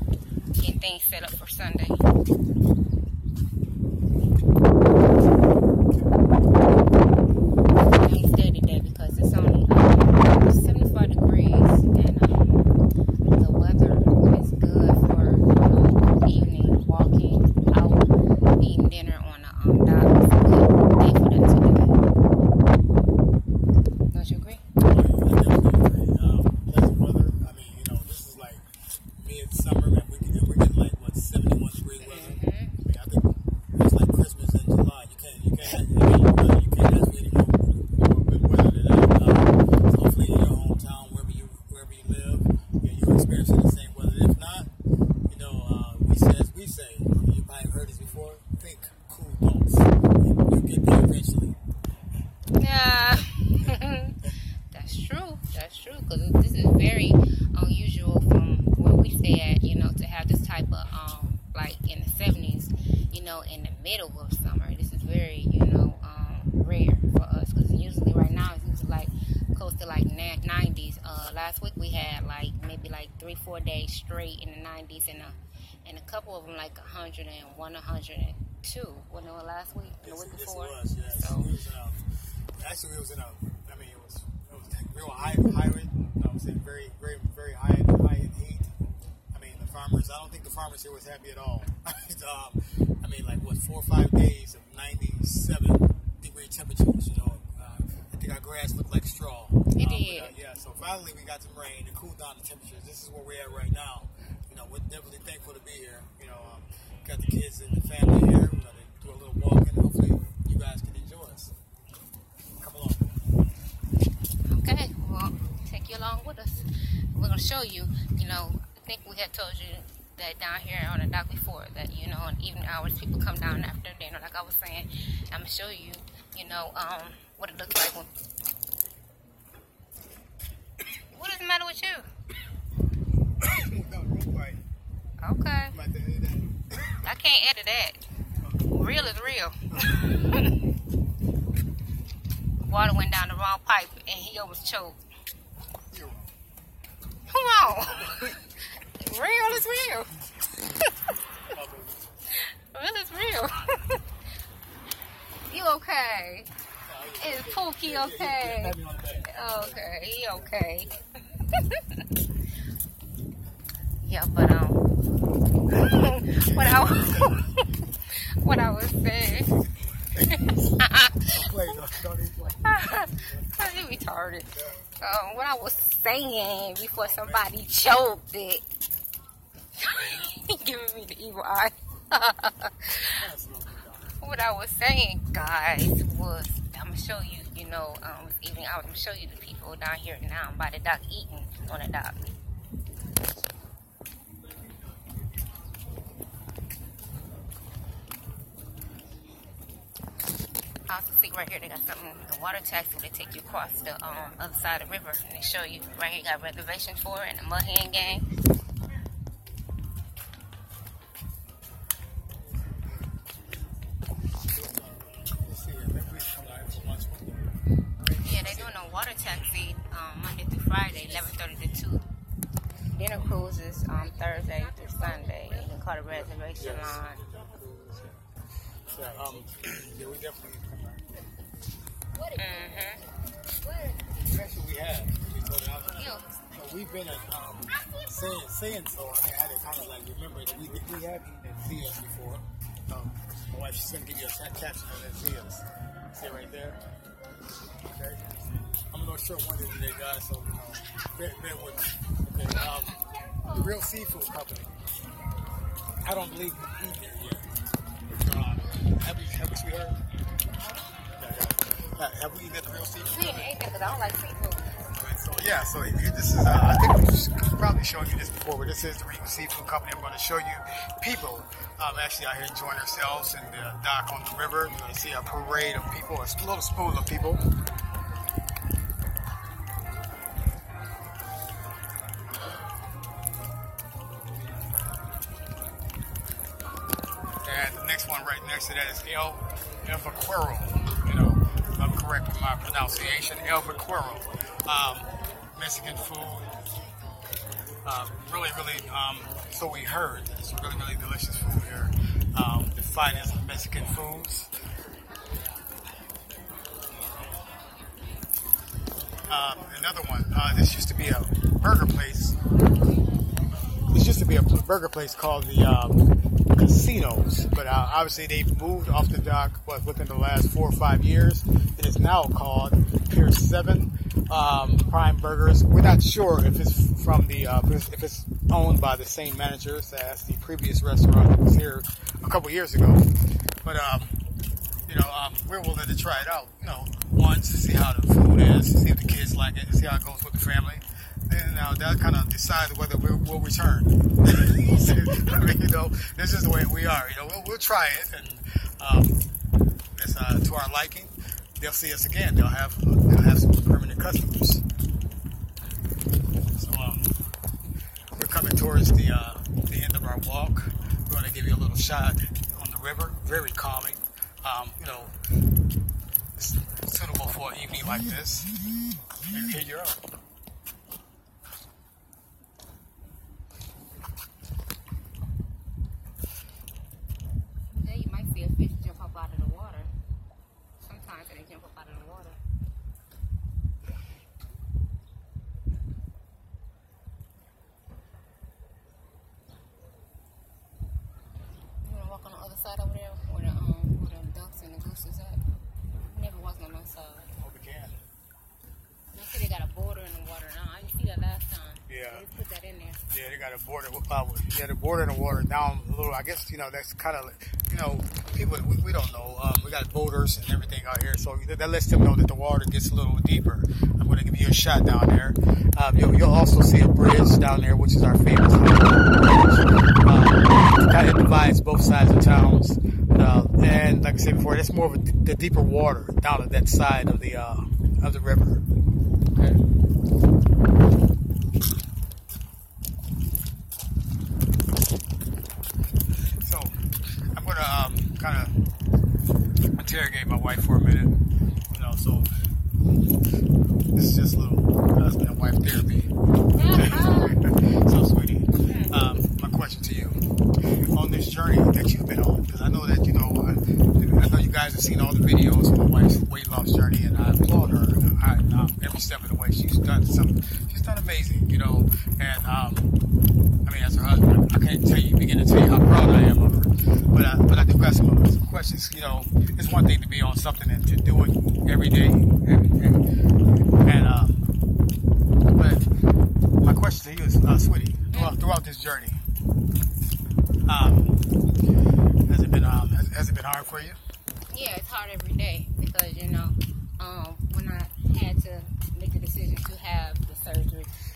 getting things set up for Sunday. Ain't steady day because it's only um, 75 degrees and um, the weather is good for um, evening walking out, eating dinner on the um, dock. It's a good day for that to do. Don't you agree? Um, pleasant weather. I mean, you know, this is like midsummer, and we can, we're getting like what 71 degree weather. I mean, I think it's like Christmas in July. You can't, you can't, I mean, you, know, you can't ask for any more, more good weather than that. Um, so hopefully, in your hometown, wherever you wherever you live, yeah, you're experiencing the same weather. If not, you know, uh, we say as we say. You might have heard this before. Think cool thoughts. You'll get there eventually. Yeah, that's true. That's true because this is very unusual from where we stay at. You know, to have this type of um, like in the seventies. You know, in the middle of summer. This is very you know um, rare for us because usually right now it's usually like close to like nineties. Uh, last week we had like maybe like three four days straight in the nineties and a and a couple of them like 101, 102. Wasn't it last week? The Yes, week yes, it before? was. Yes, So, it was a, actually, it was in a. I mean, it was it was like real high, high rate. I would say very, very, very high, high in heat. I mean, the farmers. I don't think the farmers here was happy at all. um, I mean, like what four or five days of 97 degree temperatures. You know, uh, I think our grass looked like straw. It Um, but, did. uh, yeah. So finally, we got some rain to cool down the temperatures. This is where we're at right now. You know, we're definitely thankful to be here. You know, um, got the kids and the family here. We're gonna do a little walking. Hopefully, you guys can enjoy us. Come along. Okay, well, take you along with us. We're gonna show you. You know, think we had told you that down here on the dock before that you know in evening hours people come down after dinner. Like I was saying, I'm gonna show you. You know, um, what it looks like when. What is the matter with you? Okay, I can't edit that. Real is real. Water went down the wrong pipe and he almost choked. Come on. real is real. real is real. you okay? Is Pookie okay? Okay, he okay. yeah, but um, what I what I was saying. you retarded. Um, what I was saying before somebody choked it. giving me the evil eye. what I was saying, guys, was I'm gonna show you, you know, um. I'm gonna show you the people down here now by the dock eating on the dock. I also see right here they got something the water taxi they take you across the um, other side of the river and they show you right here got reservation for it and the mud hand gang Friday, 11:30 to 2. Dinner cruises um, Thursday through Sunday. You can call the reservation Yes. line. So, um, yeah, we definitely come back. Mm-hmm. That's what we have. We told it out. You. So we've been at, um, saying, saying so, I had to kind of like remember that we, we have eaten at before. Um, my wife, she's going to give you a ca- caption on that Zia's. See it right there? Okay. I'm a little short winded today, guys, so, you know, bear, bear with me. Okay. Um, the Real Seafood Company. I don't believe we've eaten there yet. Uh, have we, have we, sweetheart? Yeah, yeah. Uh, have we eaten at the Real Seafood We didn't eat because I don't like seafood. Right, So yeah, so this is uh, I think we've probably shown you this before, but this is the Real Seafood Company. I'm going to show you people um, actually out here enjoying themselves in the dock on the river. You're going to see a parade of people, a little spool of people. El Vaquero. Um, Mexican food. Uh, really, really, um, so we heard. It's really, really delicious food here. Um, the finest Mexican foods. Um, another one. Uh, this used to be a burger place. This used to be a burger place called the um, Casinos, but uh, obviously they've moved off the dock what, within the last four or five years. It is now called Pier Seven um, Prime Burgers. We're not sure if it's from the uh, if it's- owned by the same managers as the previous restaurant that was here a couple years ago. But um, you know, um, we're willing to try it out. You know, once to see how the food is, see if the kids like it, see how it goes with the family. Then now that kind of decides whether we'll, we'll return. I mean, you know, this is the way we are. You know, we'll, we'll try it, and um, it's uh, to our liking. They'll see us again. They'll have they'll have some permanent customers. So um, we're coming towards the uh, the end of our walk. We're going to give you a little shot on the river. Very calming. Um, you know, suitable for an evening like this. Here you are. Yeah, you might see a fish jump up out of the water. Sometimes they jump up out of the water. You wanna walk on the other side over there where the um where the ducks and the gooses at? Never walked on that side. Oh, we can. I see they got a border in the water now. I didn't see that last time. Yeah. They just put that in a border. Uh, yeah, the border and the water down a little. I guess you know that's kind of you know people we, we don't know. Um, we got boaters and everything out here, so that, lets them know that the water gets a little deeper. I'm going to give you a shot down there. Um, you'll, you'll also see a bridge down there, which is our famous bridge. Um, divides both sides of towns. Uh, and like I said before, that's more of a, the deeper water down at that side of the uh, of the river. Okay. So I'm gonna um, kind of interrogate my wife for a minute. You know, so this is just a little husband and wife therapy. so, sweetie, um, my question to you on this journey that you've been on, because I know that you know, I, I know you guys have seen all the videos of my wife's weight loss journey, and I applaud her I, um, every step of the way. She's done some, she's done amazing, you know, and um, I mean, as her husband, I can't tell you, begin to tell you how proud I am of her. But I, but I do got some, some questions. You know, it's one thing to be on something and to do it every day, and, and, and um, but my question to you is, uh, sweetie, throughout, this journey, Um, has it been um, has, has it been hard for you? Yeah, it's hard every day because you know, um, when I had to make the decision to have the surgery,